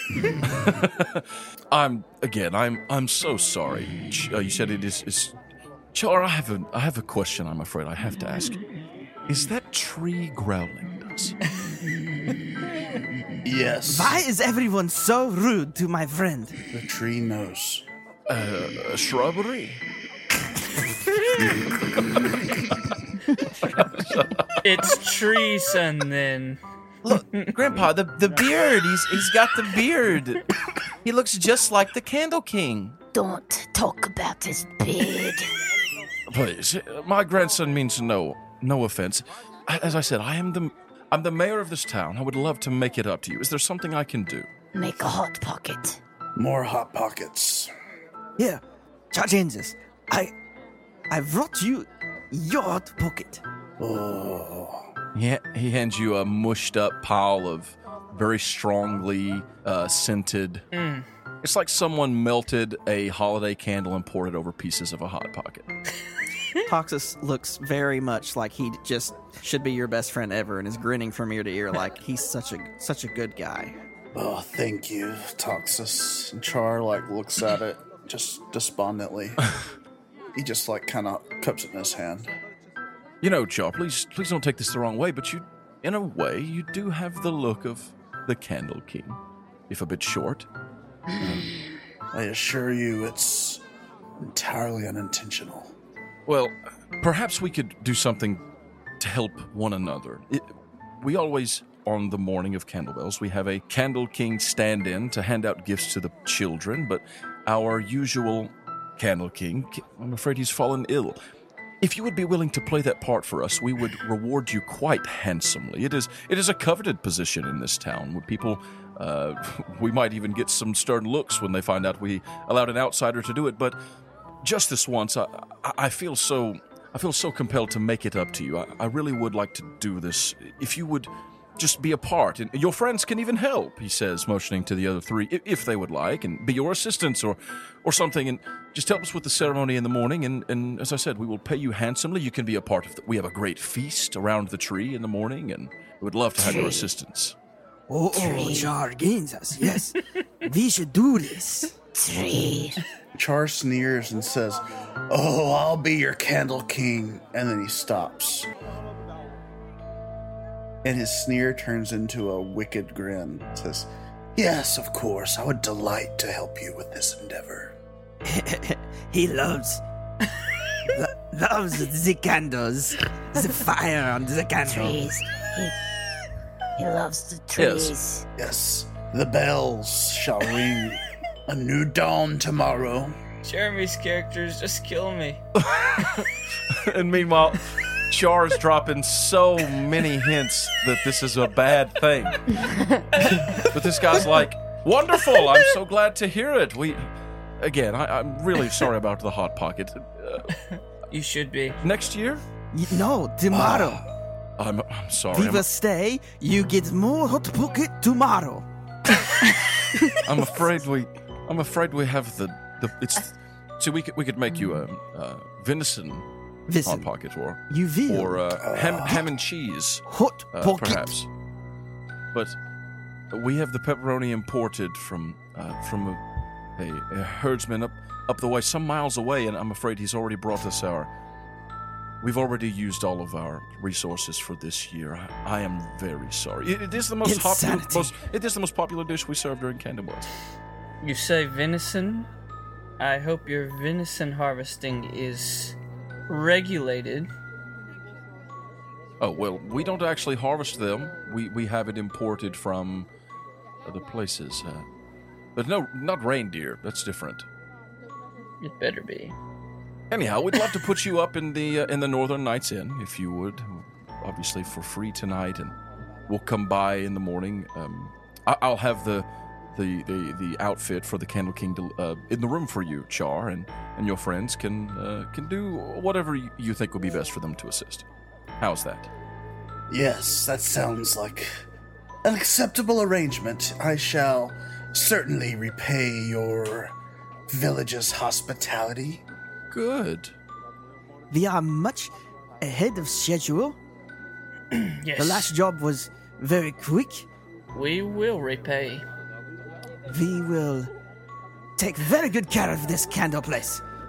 I'm again. I'm I'm so sorry. Ch- uh, you said it is. is Char, I have a I have a question. I'm afraid I have to ask. Is that tree growling at us? Yes, Why is everyone so rude to my friend? the tree knows. Uh, a shrubbery? It's tree sun then. Look, Grandpa, the, the beard. He's he's got the beard. He looks just like the Candle King. Don't talk about his beard. Please, my grandson means no no offense. I- As I said, I am the I'm the mayor of this town. I would love to make it up to you. Is there something I can do? Make a hot pocket. More hot pockets. Here, Chargensis, I I brought you your hot pocket. Oh, Yeah, he hands you a mushed up pile of very strongly uh, scented. It's like someone melted a holiday candle and poured it over pieces of a hot pocket. Toxus looks very much like he just should be your best friend ever, and is grinning from ear to ear like he's such a such a good guy. oh, thank you, Toxus. And Char like looks at it just despondently. he just like kind of cups it in his hand. You know, Char, please, please don't take this the wrong way, but you, in a way, you do have the look of the Candle King, if a bit short. I assure you, it's entirely unintentional. Well, perhaps we could do something to help one another. It, we always, on the morning of Candlebells, we have a Candle King stand in to hand out gifts to the children, but our usual Candle King, I'm afraid he's fallen ill. If you would be willing to play that part for us, we would reward you quite handsomely. It is it is a coveted position in this town. Where people, uh, we might even get some stern looks when they find out we allowed an outsider to do it. But just this once, I, I I feel so I feel so compelled to make it up to you. I, I really would like to do this. If you would just be a part. And your friends can even help, he says, motioning to the other three, i- if they would like, and be your assistants or, or something. And just help us with the ceremony in the morning. And, and as I said, we will pay you handsomely. You can be a part of the We have a great feast around the tree in the morning, and we would love to have your assistance. Oh, oh Jarginzas, yes. we should do this. Three. Char sneers and says, Oh, I'll be your candle king. And then he stops. And his sneer turns into a wicked grin. Says, Yes, of course, I would delight to help you with this endeavor. He loves lo- loves the candles, the fire on the candles. Trees. He, he loves the Yes. trees. Yes, the bells shall ring a new dawn tomorrow. Jeremy's characters just kill me. and meanwhile, Char's dropping so many hints that this is a bad thing. but this guy's like, wonderful! I'm so glad to hear it. We, again, I, I'm really sorry about the hot pocket. Uh, You should be. next year, Y- No, tomorrow. I'm, I'm sorry. We I'm, will stay. You get more hot pocket tomorrow. I'm afraid we, I'm afraid we have the the. It's see, we could we could make you a, uh venison hot Listen, pocket or you will or uh, ham ham and cheese. hot uh, pocket. perhaps. But we have the pepperoni imported from uh, from a, a, a herdsman up up the way, some miles away, and I'm afraid he's already brought us our. We've already used all of our resources for this year. I, I am very sorry. It- it is the most popular. Insanity. Most, it is the most popular dish we serve during Candlemas. You say venison. I hope your venison harvesting is regulated. Oh well, we don't actually harvest them. We we have it imported from other places. Uh, but no, not reindeer. That's different. It better be. Anyhow, we'd love to put you up in the uh, in the Northern Nights Inn if you would, obviously for free tonight, and we'll come by in the morning. Um, I- I'll have the the, the the outfit for the Candle King del- uh, in the room for you, Char, and and your friends can uh, can do whatever y- you think would be best for them to assist. How's that? Yes, that sounds like an acceptable arrangement. I shall certainly repay your village's hospitality. Good. We are much ahead of schedule. Yes. The last job was very quick. We will repay. We will take very good care of this candle place.